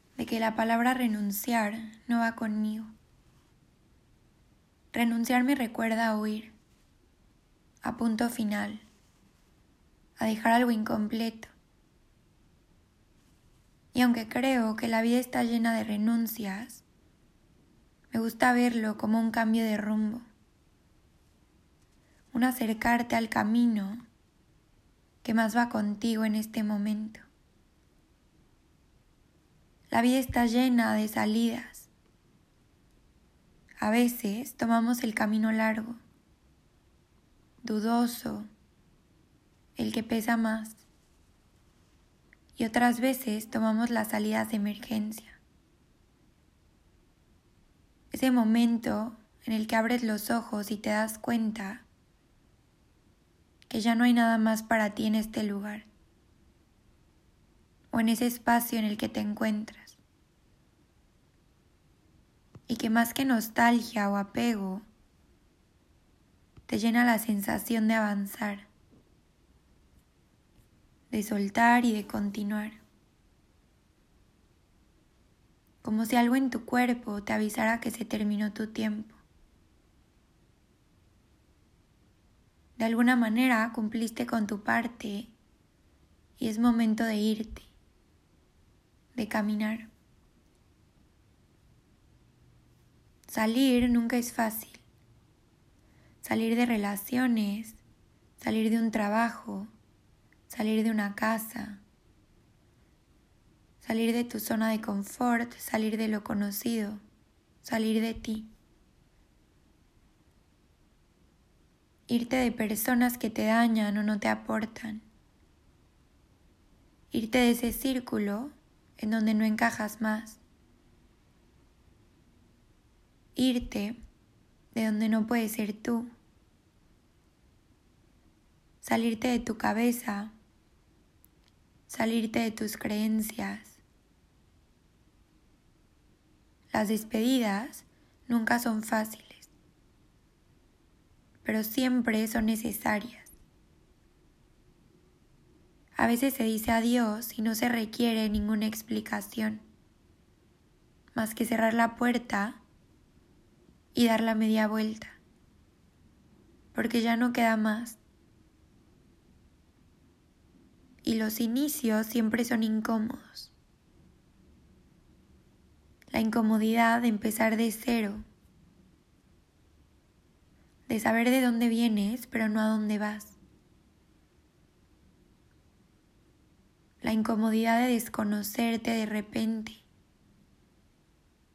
de que la palabra renunciar no va conmigo. Renunciar me recuerda a huir, a punto final, a dejar algo incompleto. Y aunque creo que la vida está llena de renuncias, me gusta verlo como un cambio de rumbo, un acercarte al camino que más va contigo en este momento. La vida está llena de salidas. A veces tomamos el camino largo, dudoso, el que pesa más. Y otras veces tomamos las salidas de emergencia. Ese momento en el que abres los ojos y te das cuenta que ya no hay nada más para ti en este lugar en ese espacio en el que te encuentras. Y que más que nostalgia o apego, te llena la sensación de avanzar, de soltar y de continuar. Como si algo en tu cuerpo te avisara que se terminó tu tiempo. De alguna manera cumpliste con tu parte y es momento de irte de caminar. Salir nunca es fácil. Salir de relaciones, salir de un trabajo, salir de una casa, salir de tu zona de confort, salir de lo conocido, salir de ti. Irte de personas que te dañan o no te aportan. Irte de ese círculo en donde no encajas más. Irte de donde no puedes ser tú. Salirte de tu cabeza. Salirte de tus creencias. Las despedidas nunca son fáciles, pero siempre son necesarias. A veces se dice adiós y no se requiere ninguna explicación, más que cerrar la puerta y dar la media vuelta, porque ya no queda más. Y los inicios siempre son incómodos. La incomodidad de empezar de cero, de saber de dónde vienes pero no a dónde vas. La incomodidad de desconocerte de repente